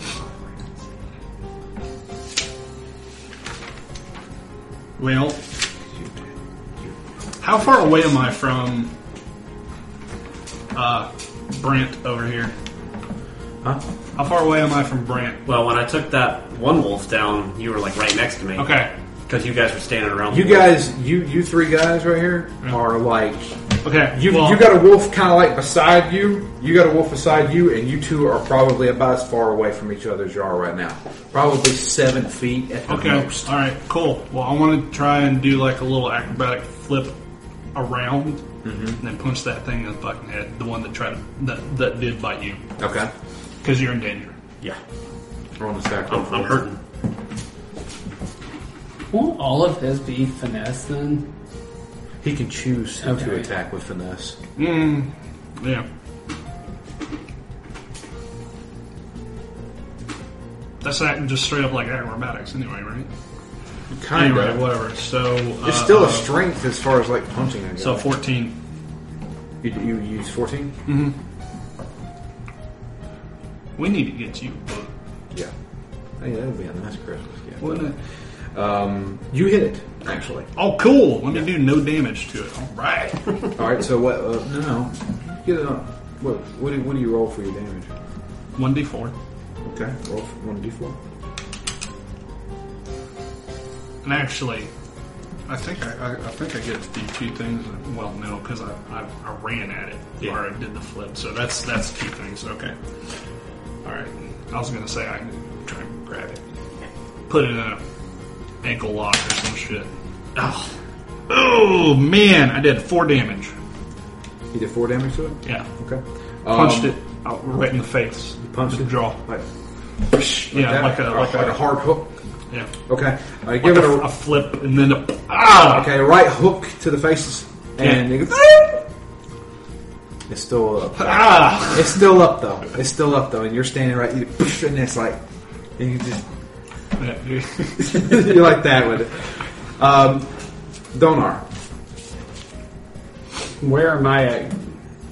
Well, how far away am I from uh, Brant over here? Huh? How far away am I from Brant? Well, when I took that one wolf down, you were like right next to me. Okay. Because you guys were standing around. You the wolf. guys, you you three guys right here are like Okay. you well, you got a wolf kind of like beside you. You got a wolf beside you, and you two are probably about as far away from each other as you are right now. Probably seven feet at the Okay. most. All right. Cool. Well, I want to try and do like a little acrobatic flip around, Mm-hmm. and then punch that thing in the fucking head. The one that tried that that did bite you, Okay, because you're in danger. Yeah. we're on the stack. I'm, I'm hurting. Won't all of his be finesse then? He can choose to Okay. attack with finesse. Mm, yeah. That's not just straight up like acrobatics, anyway, right? Kind anyway, of. whatever. So uh, It's still uh, a strength as far as like punching. I guess. so fourteen. you, you use fourteen. We need to get you, a book, Yeah. Hey, that would be a nice Christmas gift. wouldn't it? Um, you hit it actually. Oh, cool. Let me do no damage to it. All right. All right. So what? Uh, no, no. Get it up. What? What do, what do you roll for your damage? One d four. Okay. Roll one d four. And actually, I think I, I, I think I get the two things. Well, no, because I, I, I ran at it Yeah. or I did the flip. So that's that's two things. Okay. All right. I was gonna say I can try and grab it, put it in a ankle lock or some shit. Oh, oh man! I did four damage. You did four damage to it. Yeah, Okay. punched Um, it out right in the face. Punched the it. jaw. Like, yeah, that? like a Or like, a, hard hook. yeah, Okay. I like give it a, a, a flip and then a ah. okay right hook to the faces, and Yeah. it goes, "Ah!" it's still up. Ah! It's still up though. It's still up though, and you're standing right. You and it's like, and you just you like that with it. Um, Donar. Where am I at